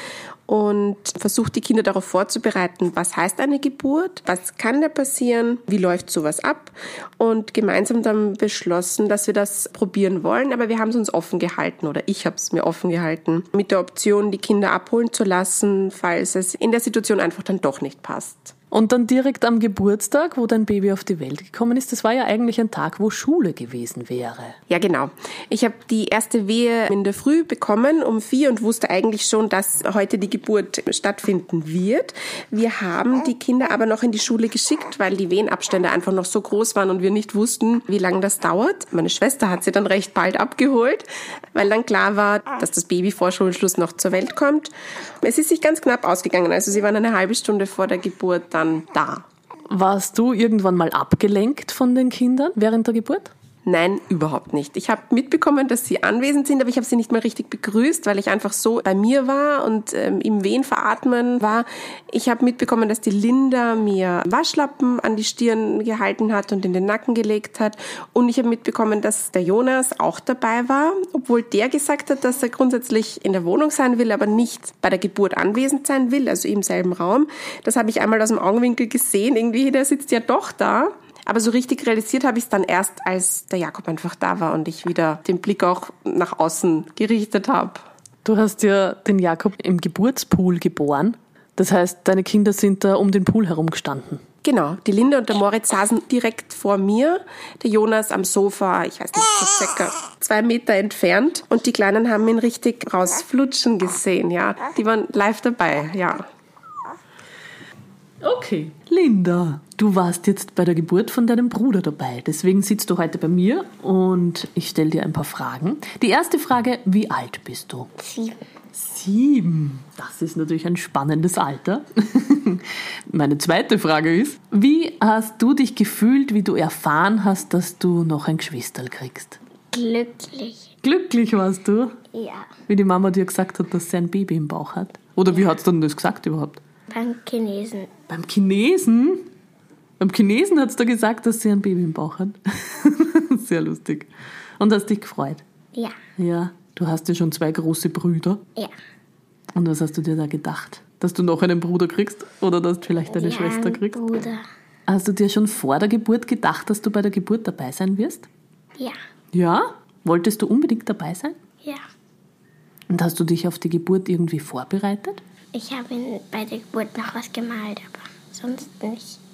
und versucht die Kinder darauf vorzubereiten, was heißt eine Geburt, was kann da passieren, wie läuft sowas ab und gemeinsam dann beschlossen, dass wir das probieren wollen, aber wir haben es uns offen gehalten oder ich habe es mir offen gehalten mit der Option, die Kinder abholen zu lassen, falls es in der Situation einfach dann doch nicht passt. Und dann direkt am Geburtstag, wo dein Baby auf die Welt gekommen ist, das war ja eigentlich ein Tag, wo Schule gewesen wäre. Ja, genau. Ich habe die erste Wehe in der Früh bekommen um vier und wusste eigentlich schon, dass heute die Geburt stattfinden wird. Wir haben die Kinder aber noch in die Schule geschickt, weil die Wehenabstände einfach noch so groß waren und wir nicht wussten, wie lange das dauert. Meine Schwester hat sie dann recht bald abgeholt, weil dann klar war, dass das Baby vor Schulschluss noch zur Welt kommt. Es ist sich ganz knapp ausgegangen. Also sie waren eine halbe Stunde vor der Geburt dann da. Warst du irgendwann mal abgelenkt von den Kindern während der Geburt? Nein, überhaupt nicht. Ich habe mitbekommen, dass sie anwesend sind, aber ich habe sie nicht mal richtig begrüßt, weil ich einfach so bei mir war und ähm, im Wehen veratmen war. Ich habe mitbekommen, dass die Linda mir Waschlappen an die Stirn gehalten hat und in den Nacken gelegt hat. Und ich habe mitbekommen, dass der Jonas auch dabei war, obwohl der gesagt hat, dass er grundsätzlich in der Wohnung sein will, aber nicht bei der Geburt anwesend sein will, also im selben Raum. Das habe ich einmal aus dem Augenwinkel gesehen. Irgendwie, der sitzt ja doch da. Aber so richtig realisiert habe ich es dann erst, als der Jakob einfach da war und ich wieder den Blick auch nach außen gerichtet habe. Du hast ja den Jakob im Geburtspool geboren. Das heißt, deine Kinder sind da um den Pool herum gestanden. Genau, die Linda und der Moritz saßen direkt vor mir, der Jonas am Sofa, ich weiß nicht, so circa zwei Meter entfernt. Und die Kleinen haben ihn richtig rausflutschen gesehen, ja. Die waren live dabei, ja. Okay. Linda, du warst jetzt bei der Geburt von deinem Bruder dabei. Deswegen sitzt du heute bei mir und ich stelle dir ein paar Fragen. Die erste Frage, wie alt bist du? Sieben. Sieben. Das ist natürlich ein spannendes Alter. Meine zweite Frage ist, wie hast du dich gefühlt, wie du erfahren hast, dass du noch ein Geschwisterl kriegst? Glücklich. Glücklich warst du, Ja. wie die Mama dir gesagt hat, dass sie ein Baby im Bauch hat. Oder wie hat sie denn das gesagt überhaupt? Beim Chinesen. Beim Chinesen? Beim Chinesen hat's da gesagt, dass sie ein Baby im Bauch hat. Sehr lustig. Und hast dich gefreut. Ja. Ja, du hast ja schon zwei große Brüder. Ja. Und was hast du dir da gedacht? Dass du noch einen Bruder kriegst oder dass du vielleicht eine ja, Schwester ein kriegst? Bruder. Hast du dir schon vor der Geburt gedacht, dass du bei der Geburt dabei sein wirst? Ja. Ja? Wolltest du unbedingt dabei sein? Ja. Und hast du dich auf die Geburt irgendwie vorbereitet? Ich habe ihn bei der Geburt noch was gemalt, aber sonst nicht.